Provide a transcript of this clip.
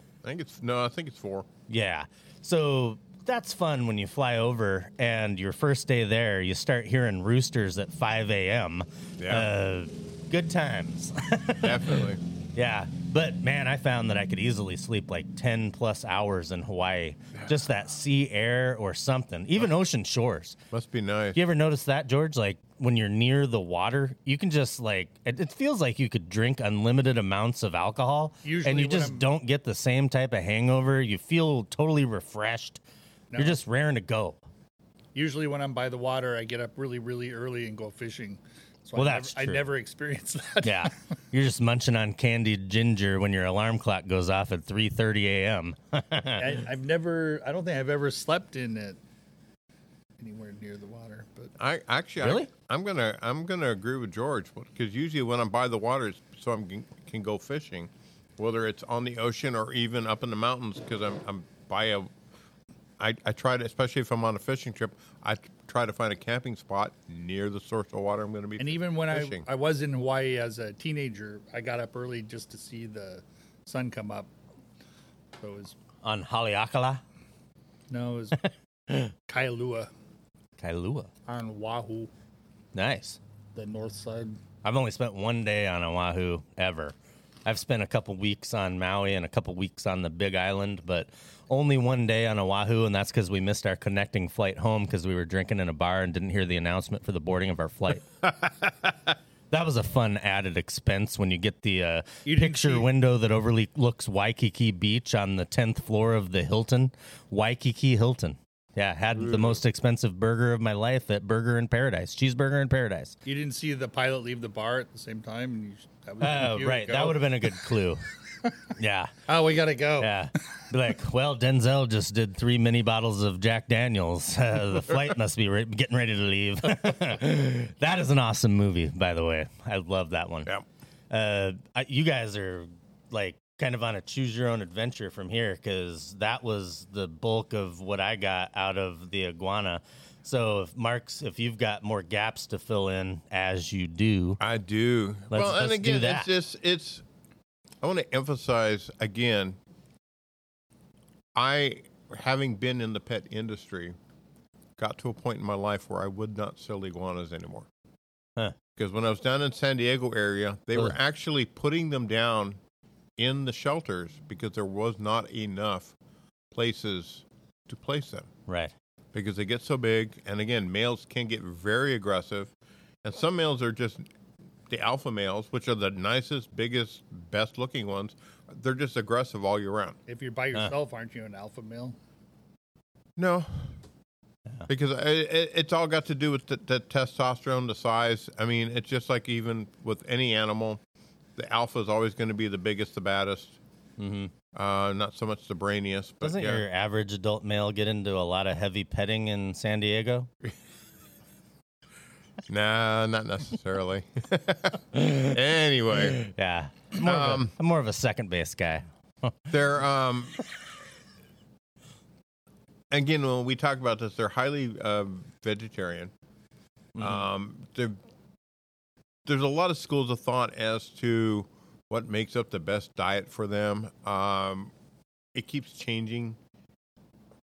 I think it's no, I think it's four. Yeah, so that's fun when you fly over and your first day there, you start hearing roosters at five a.m. Yeah. Uh, good times. Definitely. yeah, but man, I found that I could easily sleep like ten plus hours in Hawaii, just that sea air or something, even ocean shores. Must be nice. You ever notice that, George? Like when you're near the water, you can just like it, it feels like you could drink unlimited amounts of alcohol, Usually and you when just I'm- don't get the same type of hangover. You feel totally refreshed. No. You're just raring to go. Usually, when I'm by the water, I get up really, really early and go fishing. So Well, I that's never, true. I never experienced that. Yeah, you're just munching on candied ginger when your alarm clock goes off at 3:30 a.m. I, I've never. I don't think I've ever slept in it anywhere near the water. But I actually, Really? I, am gonna, I'm gonna agree with George because usually when I'm by the water, it's so I can, can go fishing, whether it's on the ocean or even up in the mountains, because I'm, I'm by a, I, I try to, especially if I'm on a fishing trip, I try to find a camping spot near the source of water I'm gonna be. and even when fishing. I I was in Hawaii as a teenager, I got up early just to see the sun come up. So it was on Haleakala, no, it was Kailua Kailua. on Oahu, Nice. the north side. I've only spent one day on Oahu ever. I've spent a couple weeks on Maui and a couple weeks on the Big Island, but only one day on Oahu, and that's because we missed our connecting flight home because we were drinking in a bar and didn't hear the announcement for the boarding of our flight. that was a fun added expense when you get the uh, didn't see- picture window that overlooks Waikiki Beach on the tenth floor of the Hilton, Waikiki Hilton. Yeah, had the most expensive burger of my life at Burger in Paradise, Cheeseburger in Paradise. You didn't see the pilot leave the bar at the same time. And you, that was Oh, you right. go. That would have been a good clue. yeah. Oh, we gotta go. Yeah. Be like, well, Denzel just did three mini bottles of Jack Daniels. Uh, the flight must be re- getting ready to leave. that is an awesome movie, by the way. I love that one. Yep. Uh, I, you guys are like kind of on a choose your own adventure from here because that was the bulk of what I got out of the iguana. So, if Mark's, if you've got more gaps to fill in as you do, I do. Let's- well, and let's do again, that. it's just it's. I want to emphasize again. I, having been in the pet industry, got to a point in my life where I would not sell iguanas anymore. Huh. Because when I was down in San Diego area, they were Ugh. actually putting them down in the shelters because there was not enough places to place them right. because they get so big. And again, males can get very aggressive. And some males are just the alpha males, which are the nicest, biggest, best looking ones. They're just aggressive all year round. If you're by yourself, aren't you an alpha male? No. Because i it, it's all got to do with the, the testosterone, the size. I mean, it's just like even with any animal, the alpha is always going to be the biggest, the baddest. Mm-hmm. Uh, not so much the brainiest, but Doesn't yeah. your average adult male get into a lot of heavy petting in San Diego? nah, not necessarily. anyway. Yeah. I'm more, of, a, Um, I'm more of a second base guy. They're um again when we talk about this, they're highly uh, vegetarian. Um, they're- there's a lot of schools of thought as to what makes up the best diet for them. Um, it keeps changing